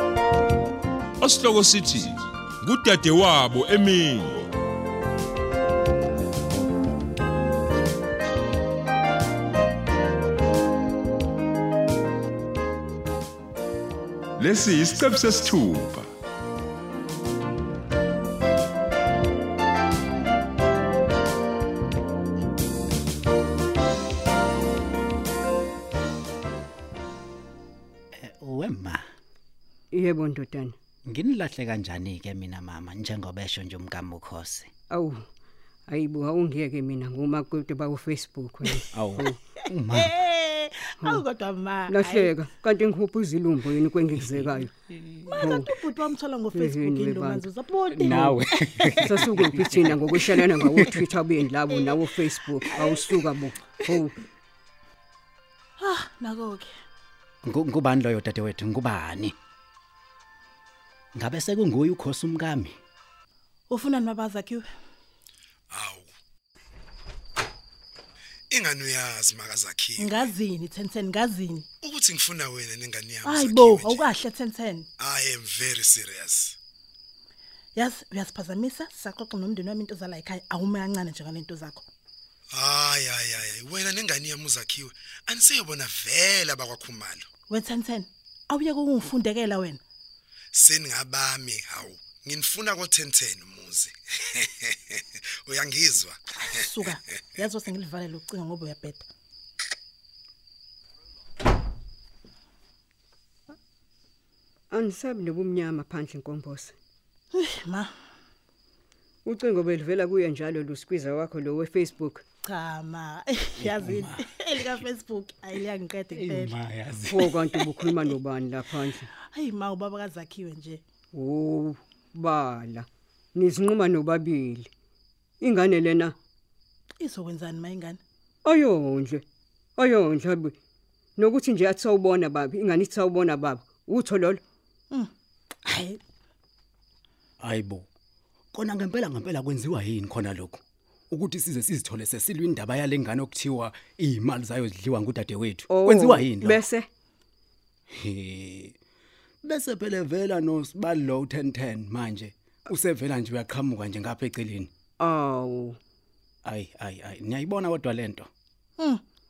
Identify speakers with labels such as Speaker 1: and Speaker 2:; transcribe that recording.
Speaker 1: Osihloko sithi kudadewabo emini Lesi isiqephu sesithupha.
Speaker 2: wema
Speaker 3: Yebo ndodana.
Speaker 2: nginilahle kanjani ke mina mama njengobesho nje umkamukhosi
Speaker 3: Awu. Ayibo awungiyeke mina ngumakwethu ba uFacebook wena.
Speaker 2: awu uma
Speaker 4: Eh, Awu kodwa ma.
Speaker 3: Lahleka kanti ngihupha izilumbo yini kwengikuzekayo.
Speaker 4: Kanti ubhuti wamthola ngoFacebook
Speaker 3: Yini
Speaker 4: into
Speaker 3: baba?
Speaker 4: manje uzabona.
Speaker 2: nawe
Speaker 3: Sasukuphi thina ngokweshalana ngawo Twitter buyeni labo nawo Facebook awusuka bo. Ho
Speaker 4: Ah, nako ke.
Speaker 2: Ngu- ngubani loyo dadewethu ngubani ngabe sekunguye ukhosi umkami
Speaker 4: Ufuna nimabaza kiwe.
Speaker 5: Awu. Ingane uyazi makazakhiwe
Speaker 4: Ngazini 1010 ngazini.
Speaker 5: ukuthi ngifuna wena nengane yami.
Speaker 4: Hayibo,
Speaker 5: sakhiwe nje.
Speaker 4: awukahle 1010.
Speaker 5: I am very serious.
Speaker 4: Yazi uyasiphazamisa saxoxa nomndeni wami into zala ekhaya awume kancane nje ngalento zakho.
Speaker 5: Hayi hayi hayi wena nengane yami uzakhiwe anisiyobona vele abakwakhumalo.
Speaker 4: We 1010. Awuye ukungifundekela wena.
Speaker 5: Seningabami hawu. Nginifuna ko1010 umuzi. Uyangizwa?
Speaker 4: Suka. Yazi wasengilivale locinga ngoba uyabhedda.
Speaker 3: angisabi nobumnyama phandle inkombosi.
Speaker 4: Eh, Ma,
Speaker 3: Ucingo belivela kuye njalo lo squeezer wakho lo weFacebook.
Speaker 4: cha ma. Yazini. Elika Facebook ayiyangiqede kuphela.
Speaker 2: uma yazi
Speaker 3: Pho kanti ubukhuluma nobani lapha phandle?
Speaker 4: Hayi ma ubaba kazakhiwe nje.
Speaker 3: Oh, bala. Nizinquma nobabili. Ingane lena
Speaker 4: Izokwenzani mayingane?
Speaker 3: ayondle. Ayondle abi. Nokuthi nje atsawubona baba, ingane itsawubona baba. Utho lolo.
Speaker 4: Hmm. Hayi
Speaker 2: hayibo kona ngempela ngempela kwenziwa yini khona lokho ukuthi size sizithole sesilwa indaba yale ngane okuthiwa izimali zayo zidliwa ngudadewethu
Speaker 3: Oh,
Speaker 2: kwenziwa yini lokho
Speaker 3: Bese
Speaker 2: He. Bese phela vela nosibali lo 1010 manje usevela nje uyaqhamuka nje ngapha eceleni.
Speaker 3: awu.
Speaker 2: Ayi ayi ayi niyayibona kodwa lento.